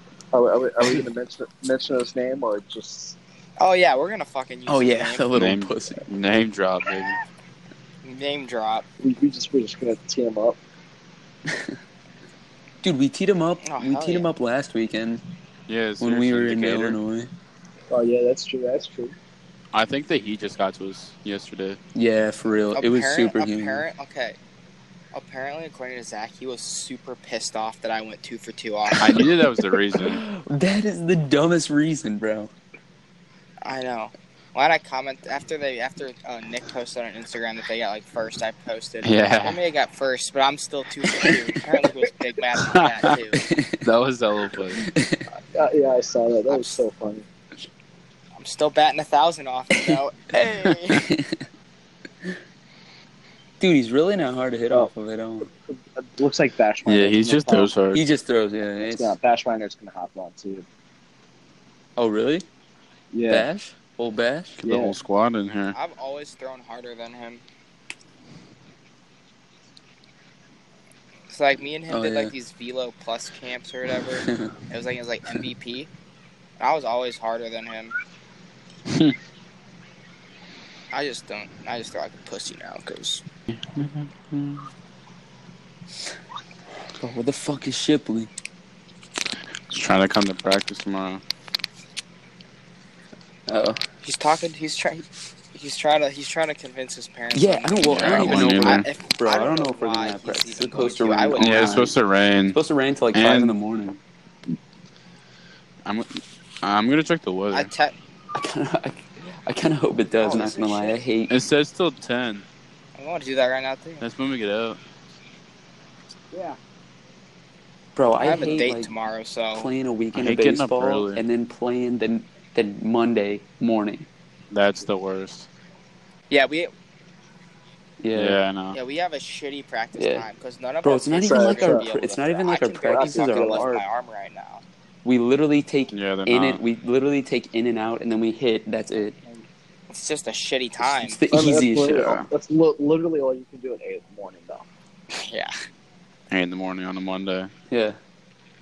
Are, we- are, we- are we going to mention mention his name or just? Oh yeah, we're gonna fucking use. Oh his yeah, the name, little Name- pussy. Name drop, baby. name drop. We, we just we're just going to team up. Dude, we teed him up. Oh, we hell teed him yeah. up last weekend Yeah, when we seriously, were in Decatur. Illinois. Oh yeah, that's true. That's true. I think the heat just got to us yesterday. Yeah, for real, it was Apparent- superhuman. Apparent, okay. Apparently, according to Zach, he was super pissed off that I went two for two off. I knew that was the reason. that is the dumbest reason, bro. I know. Why'd I comment after they after uh, Nick posted on Instagram that they got like first? I posted. Yeah. I may have got first, but I'm still two for two. Apparently, it was big mad at that too. That was hella funny. Uh, yeah, I saw that. That was so funny. I'm still batting a thousand off. You know? hey. Dude, he's really not hard to hit off of at all. It looks like Bashminder. Yeah, he's just those hard. He just throws. Yeah. It's, Yeah, Bashminder's going to hop on too. Oh really? Yeah. Bash? Old Bash? Get the Yeah. whole squad in here. I've always thrown harder than him. So like me and him Oh, did yeah. like these Velo Plus camps or whatever. it was like it was like MVP. And I was always harder than him. I just don't. I just throw like a pussy now because oh, where the fuck is Shipley? Just trying to come to practice tomorrow. Oh. he's talking. He's trying. He's trying to. He's trying to convince his parents. Yeah, I don't. Well, I Yeah, don't I even wouldn't know. Why, either. if, Bro, I don't know if we're why gonna have he's practice. even It's supposed going to I rain. would Yeah, Yeah, not. it's supposed to rain. it's supposed to rain till like five And- in the morning. I'm I'm gonna check the weather. I te- I kind of, I kind of hope it does. Oh, not this gonna is lie, I hate. it says till ten. I want to do that right now too. That's when we get out. Yeah. Bro, I, I, have hate a date like, tomorrow, so playing a weekend I of hate getting up baseball early. and then playing the the Monday morning. That's the worst. yeah, we Yeah, Yeah. I know. yeah we have a shitty practice Yeah. time because none of Bro, our it's not pitchers even are like gonna our be pr- able to it's not throw. even like I our can barely practices fucking are lift hard. My arm right now. We literally take Yeah, they're in not. it. We literally take in and out, and then we hit. That's it. It's just a shitty time. It's Oh, the That's easiest shit. literally all- bro. That's li- literally all you can do at eight in the morning, though. yeah, Eight in the morning on a Monday. Yeah.